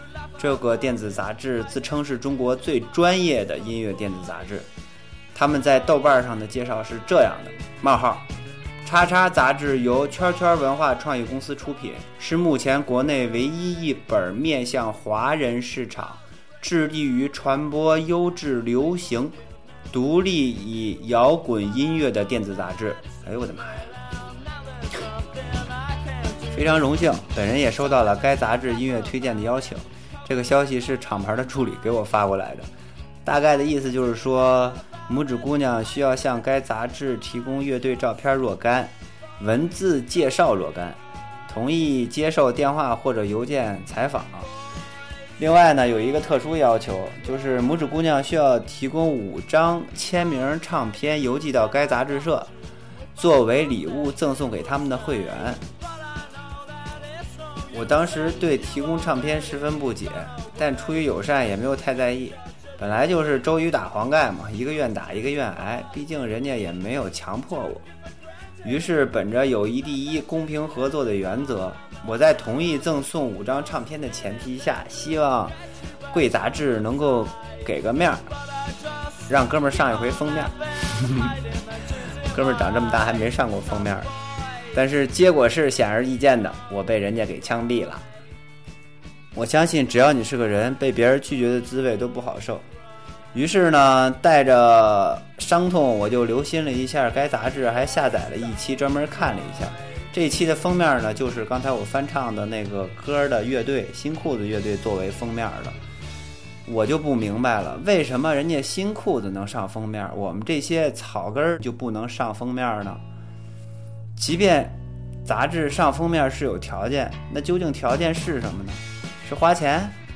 这个电子杂志自称是中国最专业的音乐电子杂志。他们在豆瓣上的介绍是这样的：冒号，叉叉杂志由圈圈文化创意公司出品，是目前国内唯一一本面向华人市场，致力于传播优质流行、独立以摇滚音乐的电子杂志。哎呦我的妈呀！非常荣幸，本人也收到了该杂志音乐推荐的邀请。这个消息是厂牌的助理给我发过来的，大概的意思就是说，拇指姑娘需要向该杂志提供乐队照片若干，文字介绍若干，同意接受电话或者邮件采访。另外呢，有一个特殊要求，就是拇指姑娘需要提供五张签名唱片邮寄到该杂志社，作为礼物赠送给他们的会员。我当时对提供唱片十分不解，但出于友善也没有太在意。本来就是周瑜打黄盖嘛，一个愿打一个愿挨，毕竟人家也没有强迫我。于是本着友谊第一、公平合作的原则，我在同意赠送五张唱片的前提下，希望贵杂志能够给个面儿，让哥们儿上一回封面儿。哥们儿 长这么大还没上过封面儿呢。但是结果是显而易见的，我被人家给枪毙了。我相信，只要你是个人，被别人拒绝的滋味都不好受。于是呢，带着伤痛，我就留心了一下该杂志，还下载了一期专门看了一下。这一期的封面呢，就是刚才我翻唱的那个歌的乐队新裤子乐队作为封面的。我就不明白了，为什么人家新裤子能上封面，我们这些草根儿就不能上封面呢？即便杂志上封面是有条件，那究竟条件是什么呢？是花钱，